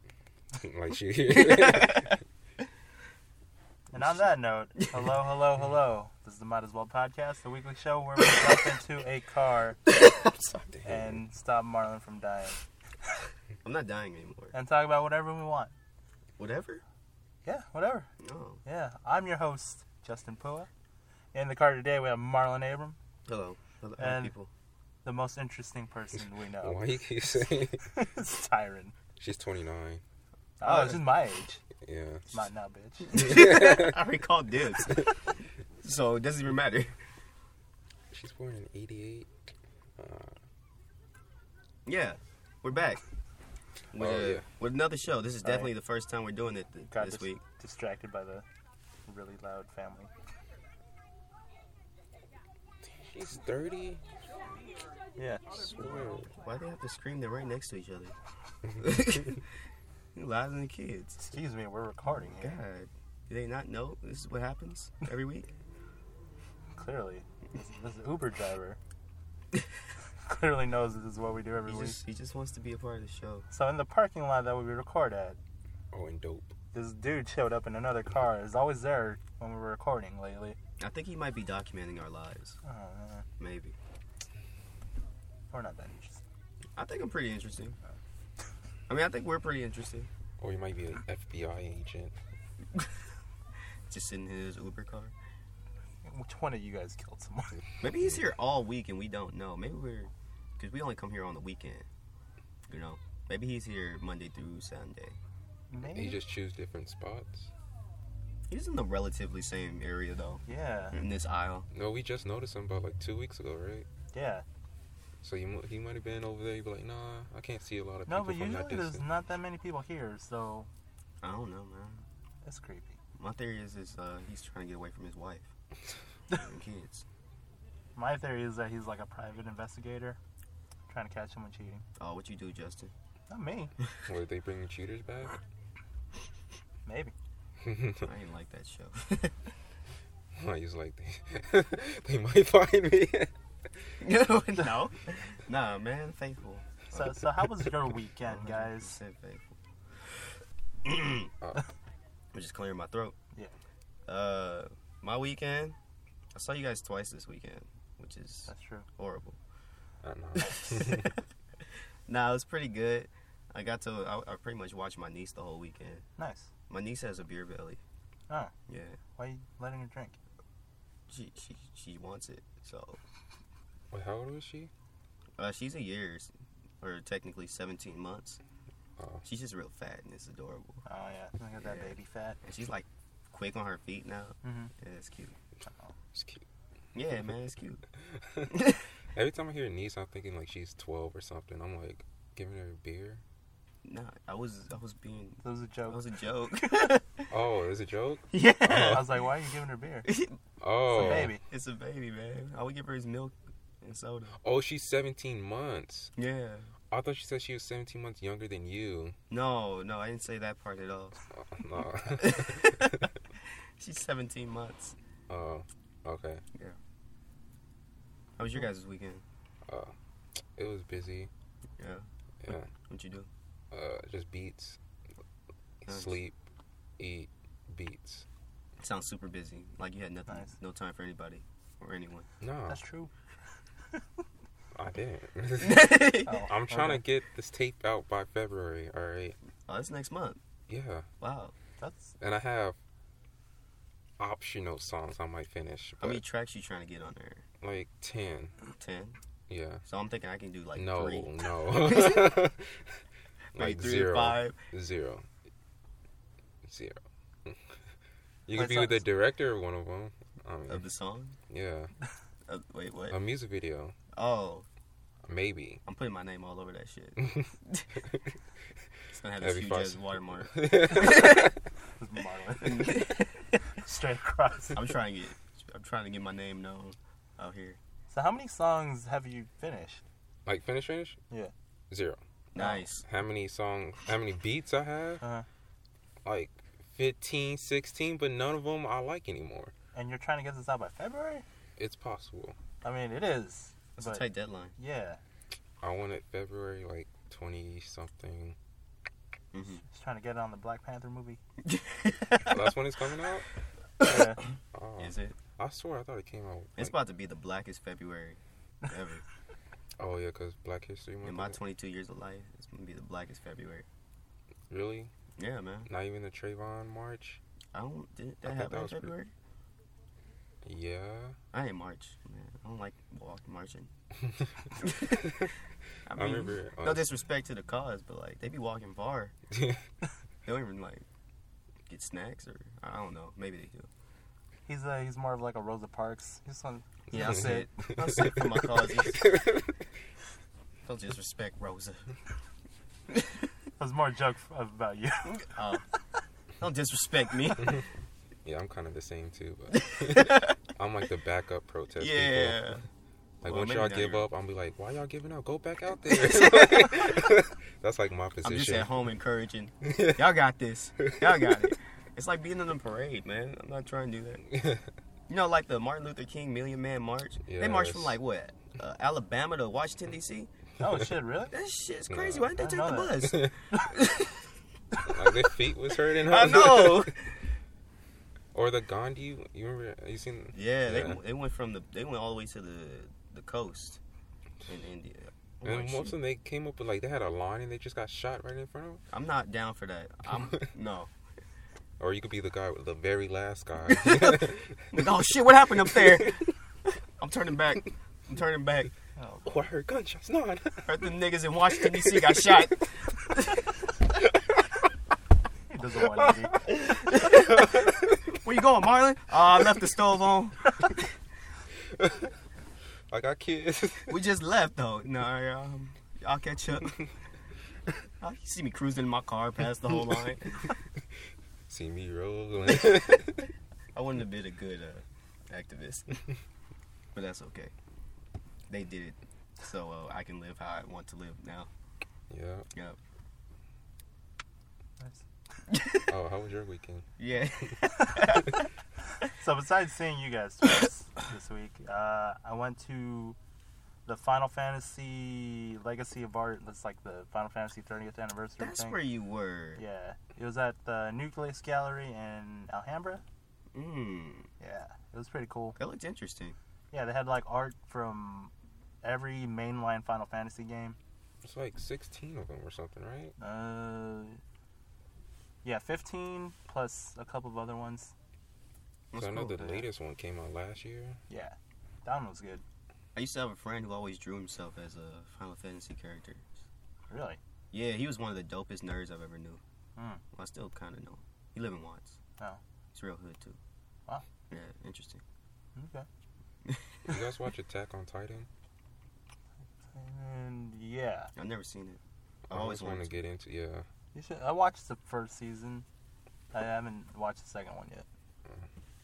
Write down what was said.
like she. And on that note, hello, hello, hello. This is the Might As Well podcast, the weekly show where we jump into a car and stop Marlon from dying I'm not dying anymore. and talk about whatever we want. Whatever. Yeah, whatever. No. Yeah. I'm your host, Justin Pua. In the car today, we have Marlon Abram, Hello. Hello, And- people. the most interesting person we know. Why you keep saying it's Tyron. uh, she's 29? Oh, it's just my age. Yeah. Mine now, bitch. I recall dibs. so it doesn't even matter. She's born in 88. Yeah, we're back. With, Oh, uh, yeah. with another show. This is All definitely the first time we're doing it th- Got this dis- week. distracted by the really loud family. She's 30. Yeah. Swear. Why they have to scream? They're right next to each other. you louder than the kids. Excuse me, we're recording God, here. do they not know this is what happens every week? Clearly, this, this Uber driver clearly knows this is what we do every He week. just he just wants to be a part of the show. So in the parking lot that we record at, Oh, and dope. this dude showed up in another car. Is always there when we were recording lately. I think he might be documenting our lives. Oh man, Maybe. we're not that interesting. I think I'm pretty interesting. I mean, I think we're pretty interesting. Or you might be an FBI agent. Just in his Uber car. Which one of you guys killed someone? Maybe he's here all week and we don't know. Maybe we're because we only come here on the weekend. You know. Maybe he's here Monday through Sunday. You Maybe. just choose different spots. He's in the relatively same area though. Yeah, In this aisle. No, we just noticed him about like two weeks ago, right? yeah. So you, mu- he might have been over there. You'd be like, nah, I can't see a lot of No, people but from that usually distance. there's not that many people here, so I don't know, man. it's creepy. My theory is is uh, he's trying to get away from his wife and kids. My theory is that he's like a private investigator, trying to catch someone cheating. Oh, what you do, Justin? Not me. Were they bringing cheaters back? Maybe. I didn't like that show. I was like, they, they might find me. no, nah, man, faithful. So, so how was your weekend, 100% guys? faithful. Uh, I'm just clearing my throat. Yeah. Uh, my weekend. I saw you guys twice this weekend, which is That's true. horrible. I know. nah, it was pretty good. I got to. I, I pretty much watched my niece the whole weekend. Nice. My niece has a beer belly. Oh. Yeah. Why you letting her drink? She she she wants it. So Wait, how old was she? uh, she's a year, or technically 17 months. Oh. She's just real fat and it's adorable. Oh yeah, I got that Yeah. Mm-hmm. baby fat. And she's like quick on her feet now. Mhm. Yeah, it's cute. It's cute. Yeah, man, it's cute. Every time I hear niece, I'm thinking like she's 12 or something. I'm like, giving her a beer? Nah, I was I was being That was a that joke. was a joke. Oh, it's a joke? yeah, I was like, why are you giving her beer? It's Oh. a baby. it's a baby, man. I would give her his milk and soda. Oh, she's 17 months. Yeah. I thought she said she was 17 months younger than you. No, no, I didn't say that part at all. Oh, no. She's 17 months. oh, okay. How was your guys' weekend? Uh, it was busy. Yeah. Yeah. What you do? Uh, just beats, Nice. sleep, eat, beats. sounds super busy. Like you had nothing, Nice. no time for anybody or anyone. No, That's true. I didn't. Oh, I'm trying okay. to get this tape out by February. All right. oh, that's next month. Yeah, Wow. That's and I have optional songs I might finish, How but many tracks you trying to get on there? like ten. Ten. Yeah. So I'm thinking I can do like no, three. no. Maybe like three zero. or five. Zero. Zero. you Wait, could be so- with the director of one of them. I mean, of the song. yeah, Uh, wait, what? a music video, oh, maybe. I'm putting my name all over that shit. It's gonna have this Every huge five ass sec- watermark. that's Marlon. Straight across. I'm trying to get, I'm trying to get my name known out here. So how many songs have you finished? like finish, finish. Yeah. Zero. Nice. How many songs? How many beats I have? Uh-huh. Like 15, 16, but none of them I like anymore. And you're trying to get this out by February? It's possible. I mean, it is. That's But a tight deadline. yeah, I want it February like twenty something. Mm-hmm. just trying to get it on the Black Panther movie. That's when it's coming out. Yeah. Oh, Is it? I swear I thought it came out. It's like- about to be the blackest February ever. oh yeah, cause Black History Month. In my is it? 22 years of life, it's gonna be the blackest February. really? Yeah, man. Not even the Trayvon March. I don't. Did I that thought happen that in was pretty- February? Yeah. I ain't March, man. I don't like walk marching. I I mean, remember, no uh, disrespect to the cause, but like they be walking far. They don't even like get snacks or I don't know. Maybe they do. He's a, he's more of like a Rosa Parks. He's on. Yeah, I'll sit. I'll sit for my causes. Don't disrespect Rosa. It was more a joke f- about you. Oh, don't disrespect me. yeah, I'm kind of the same too, but I'm like the backup protest. people. yeah. Like Well, once maybe y'all now give you're- up, I'm be like, why y'all giving up? Go back out there. That's like my I'm just position. at home encouraging. Y'all got this. Y'all got it. It's like being in a parade, man. I'm not trying to do that. You know, like the Martin Luther King Million Man March. They marched from Yes. like what? Uh, Alabama to Washington D.C. Oh shit, really? That shit's crazy. Why didn't I they take the know bus? Like their feet was hurting. I know. or the Gandhi. You remember? You seen? Yeah, they they went from the they went all the way to the the coast in India. I'm And like, most of shoot, them, they came up with like they had a line and they just got shot right in front of them. I'm not down for that. I'm no. Or you could be the guy, with the very last guy. Like, oh shit, what happened up there? I'm turning back. I'm turning back. Oh, oh, I heard gunshots. No, I- Heard them niggas in Washington D.C. got shot. he does a 180. Where you going, Marlon? Uh, I left the stove on. I got kids. We just left though. No, I, um, I'll catch up. Uh, You see me cruising in my car past the whole line. See me rolling. I wouldn't have been a good uh, activist, but that's okay. They did it, so uh, I can live how I want to live now. yeah. Yep. Nice. Oh, how was your weekend? Yeah. So besides seeing you guys twice this week, uh, I went to the Final Fantasy Legacy of Art. That's like the Final Fantasy 30th anniversary That's thing. where you were. yeah, it was at the Nucleus Gallery in Alhambra. Mm, Yeah, it was pretty cool. that looked interesting. Yeah, they had like art from every mainline Final Fantasy game. It's like 16 of them or something, right? Uh, yeah, 15 plus a couple of other ones. So That's I know cool. the latest one came out last year. Yeah, that one was good. I used to have a friend who always drew himself as a Final Fantasy character. Really? Yeah, he was one of the dopest nerds I've ever knew. Mm. Well, I still kind of know. him. He live in Watts. Oh. He's real hood too. Wow. Yeah, interesting. Okay. You guys watch Attack on Titan? And yeah, I've never seen it. I I always always want wanted to get into. Yeah. you should. I watched the first season. I haven't watched the second one yet.